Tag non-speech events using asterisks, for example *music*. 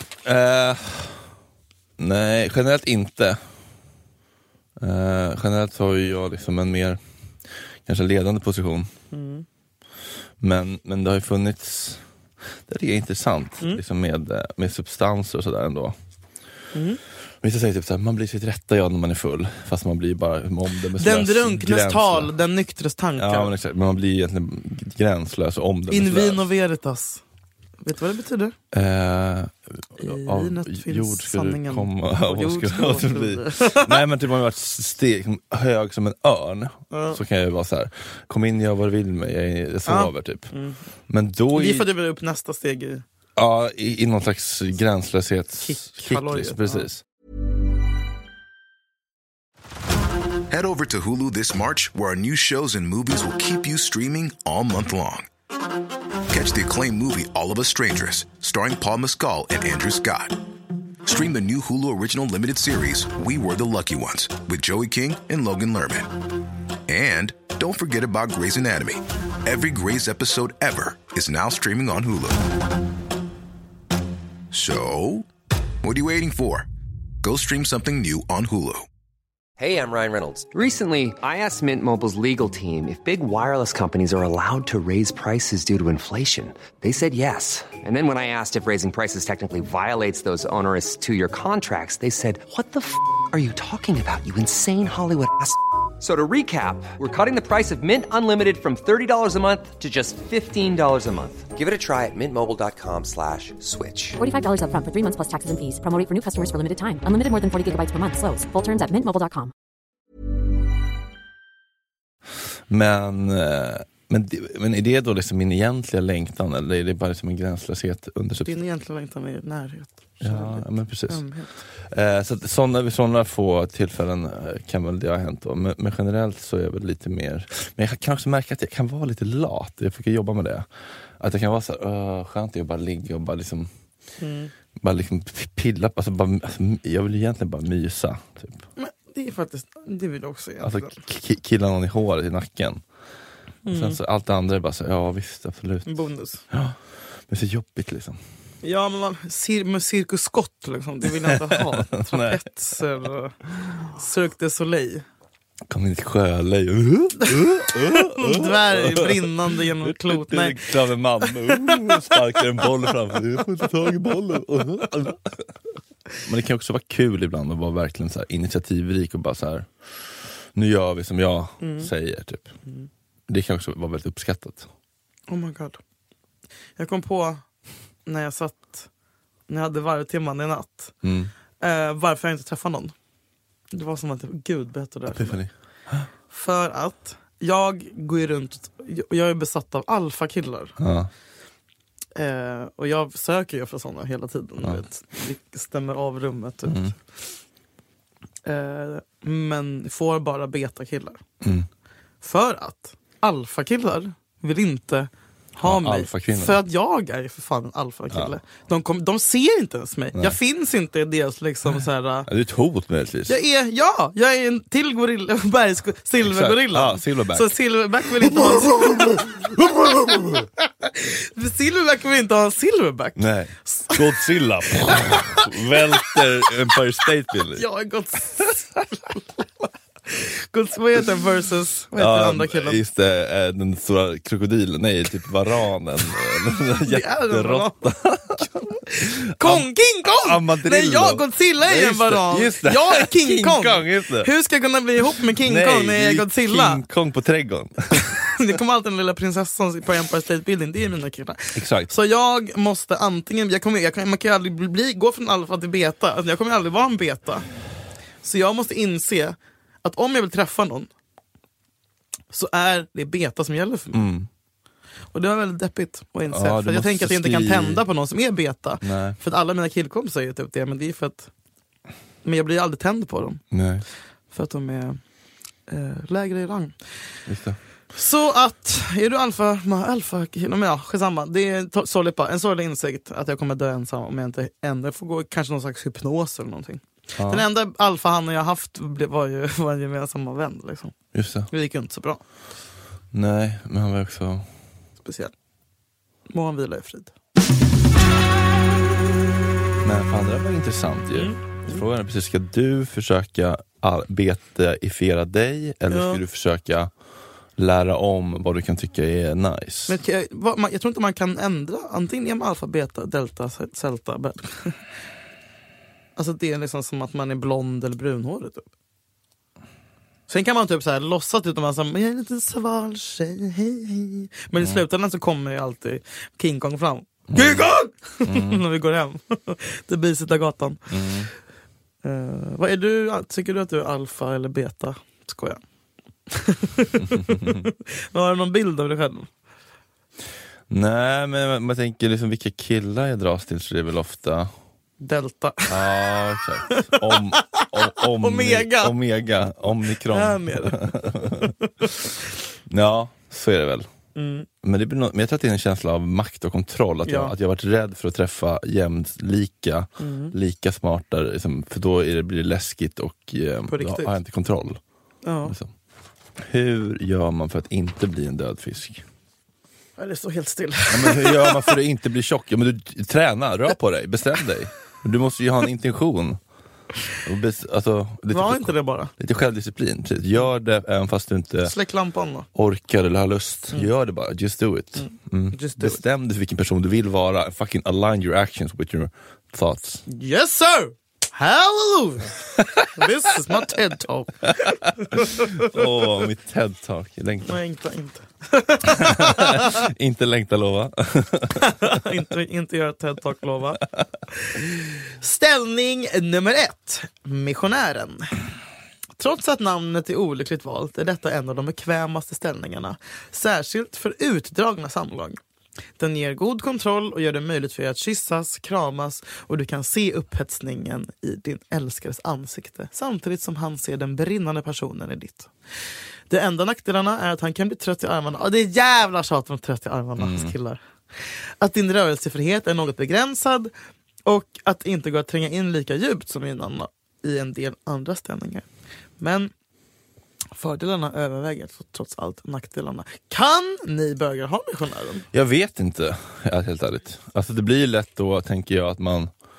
Eh, nej, generellt inte. Eh, generellt har jag liksom en mer kanske ledande position. Mm. Men, men det har ju funnits, det är intressant Mm. liksom med, eh, med substanser och sådär ändå. Mm. Vissa säger typ såhär, man blir sitt rätta jag när man är full, fast man blir bara omdömeslös. Den drunknes tal, den nyktres tankar. Ja men, exakt, men man blir egentligen gränslös och In omdömeslös. vino veritas. Vet du vad det betyder? Eh, I av jord ska sanningen. du komma, Av jord ska du bli? bli. Nej men typ om jag varit steg, hög som en örn, Ja. så kan jag ju vara så här. kom in gör vad du vill med jag, jag sover typ. Mm. Men då Det är för att du vill upp nästa steg i... ja, i, i någon slags gränslöshets... Kick, kick halloj, liksom, ja. precis. Head over to Hulu this March, where our new shows and movies will keep you streaming all month long. Catch the acclaimed movie All of Us Strangers, starring Paul Mescal and Andrew Scott. Stream the new Hulu original limited series We Were the Lucky Ones with Joey King and Logan Lerman. And don't forget about Grey's Anatomy. Every Grey's episode ever is now streaming on Hulu. So, what are you waiting for? Go stream something new on Hulu. Hey, I'm Ryan Reynolds. Recently, I asked Mint Mobile's legal team if big wireless companies are allowed to raise prices due to inflation. They said yes. And then when I asked if raising prices technically violates those onerous two year contracts, they said, What the f are you talking about, you insane Hollywood ass? F- So to recap, we're cutting the price of Mint Unlimited from $30 a month to just $15 a month. Give it a try at mintmobile.com slash switch. $45 upfront for three months plus taxes and fees. Promo for new customers for limited time. Unlimited more than 40 gigabytes per month. Slows. Full terms at mintmobile.com. Men, eh, men, det- men är det då liksom min egentliga längtan eller är det bara som en gränslöshet under substans? Din egentliga längtan är närhet. Ja, ja, men precis. Eh, så att sådana, sådana få tillfällen eh, kan väl det ha hänt då. Men, men generellt så är jag väl lite mer, men jag kan också märka att jag kan vara lite lat. Jag försöker jobba med det. Att jag kan vara så här, "Åh, skönt att bara ligga och bara liksom Mm. bara liksom pilla, alltså bara, alltså, jag vill egentligen bara mysa. Typ. Men det är faktiskt, det vill jag också Alltså egentligen. ki- killa någon i håret i nacken. Mm. Sen så, allt det andra är bara så, ja visst absolut. Bonus. Men det är så jobbigt liksom. Ja men man, cir med Cirkus Scott liksom, det vill jag inte ha. *laughs* Trapetser och Cirque du Soleil. Kom in till Sjölej. En dvärg brinnande genom klot. Nej. Klaverman. Uh, sparkar en boll framför. Jag får inte tag i bollen. Men det kan också vara kul ibland att vara verkligen så här initiativrik och bara så här. Nu gör vi som jag Mm. säger. Typ. Det kan också vara väldigt uppskattat. Oh my god. Jag kom på när jag satt, när jag hade varvtimman i natt, Mm. eh, varför jag inte träffade någon. Det var som att Gud berättade det för mig. För att jag går ju runt och jag är besatt av alfakillar. Ja. Eh, och jag söker ju efter sådana hela tiden. Ja. Vet, stämmer av rummet. Typ. Mm. Eh, men får bara betakillar. Mm. För att alfakillar vill inte ha mig. För att jag är för fan en alfakille. Ja. De, kom, de ser inte ens mig. Nej. Jag finns inte i deras liksom så här. Ja, det är ett hot möjligtvis. Jag är, ja, jag är en till gorilla, *laughs* bergs, silvergorilla. Ja, silverback. Så silverback vill inte ha en *laughs* Silverback vill inte ha en silverback. Nej. Godzilla *laughs* välter Empire State Building. Jag har gått... gått vad heter den versus, vad heter den andra killen? just det, eh, den stora krokodilen, nej typ varanen. *laughs* En Jätteråtta. Kong, King Kong! Armadillo. Nej jag, Godzilla är en Just det, varan. just det. Jag är King, King Kong. Kong, just det. Hur ska jag kunna bli ihop med King Kong när jag är Godzilla? King Kong på trädgården. *laughs* det kommer alltid den lilla prinsessan på Empire State Building, det är mina killar. Exakt. Så jag måste antingen, jag kommer, jag man kan ju aldrig bli, bli, gå från alfa till beta, alltså jag kommer aldrig vara en beta. Så jag måste inse att om jag vill träffa någon så är det beta som gäller för mig. Mm. Och det var väldigt deppigt att inse. Ja, för jag tänker att jag inte kan tända på någon som är beta. Nej. För att alla mina killkompisar är typ det, men det är för att men jag blir aldrig tänd på dem. Nej, För att de är eh, lägre i rang. Så att, är du alfa, ma- alfa men ja, skitsamma. Det är sorgligt bara. En sorglig insikt att jag kommer dö ensam om jag inte ändå får gå kanske någon slags hypnos eller någonting. Ja, Den enda alfahannen jag haft var ju *laughs* en gemensamma vän. Liksom. just det. Det gick ju inte så bra. Nej, men han var också... Speciellt. Må han vila i frid. Men fan, det där var intressant ju. Mm. Frågan är precis, ska du försöka betaifiera dig eller Ja. ska du försöka lära om vad du kan tycka är nice? Men jag, jag tror inte man kan ändra. Antingen är man alfa, beta, delta, celta. *laughs* alltså det är liksom som att man är blond eller brunhårig. Typ. Sen kan man typ så här, låtsas ut att man säger, jag är en liten sval tjej, hej hej. Men i slutändan så kommer ju alltid King Kong fram. King Kong! *laughs* När vi går hem. *laughs* till Bisitagatan. Mm. Uh, vad är du, tycker du att du är alfa eller beta? Skojar. *laughs* Har du någon bild av dig själv? Nej, men man- man tänker liksom vilka killar jag dras till så det är väl ofta Delta. Ja, exakt. Om, om, *laughs* om, Omega. Omega, omikron. *laughs* Ja, så är det väl. Mm. Men, det blir nå- men jag tror att det är en känsla av makt och kontroll. Att, jag, Ja. att jag varit rädd för att träffa jämlika, Mm. lika smarta, liksom, för då är det, blir det läskigt och eh, då har jag inte kontroll. Ja. Liksom. Hur gör man för att inte bli en död fisk? Det står helt still. Ja, hur gör man för att *laughs* inte bli tjock? Ja, men du, träna, rör på dig, bestäm dig. Du måste ju ha en *laughs* intention. Alltså, lite, Var inte det bara? lite självdisciplin. Precis. Gör det även fast du inte Släck lampan då. orkar eller har lust. Gör det bara, just do it. Mm. Just do Bestäm dig för vilken person du vill vara. Fucking align your actions with your thoughts. Yes sir! Hallelujah! This is my TED talk. *laughs* Åh, mitt TED-talk. Längta. Nej, inte, inte. *laughs* inte längta lova. *laughs* inte, inte göra TED talk lova. Ställning nummer ett. Missionären. Trots att namnet är olyckligt valt är detta en av de bekvämaste ställningarna. Särskilt för utdragna samlag. Den ger god kontroll och gör det möjligt för er att kyssas, kramas och du kan se upphetsningen i din älskares ansikte samtidigt som han ser den brinnande personen i ditt. De enda nackdelarna är att han kan bli trött i armarna. Ja, det är jävla tjat om trött i armarna hos killar. Att din rörelsefrihet är något begränsad och att det inte går att tränga in lika djupt som i en del andra ställningar. Men fördelarna överväger trots allt nackdelarna. Kan ni bögar ha missionären? Jag vet inte, helt ärligt. Alltså det blir lätt då, tänker jag, att man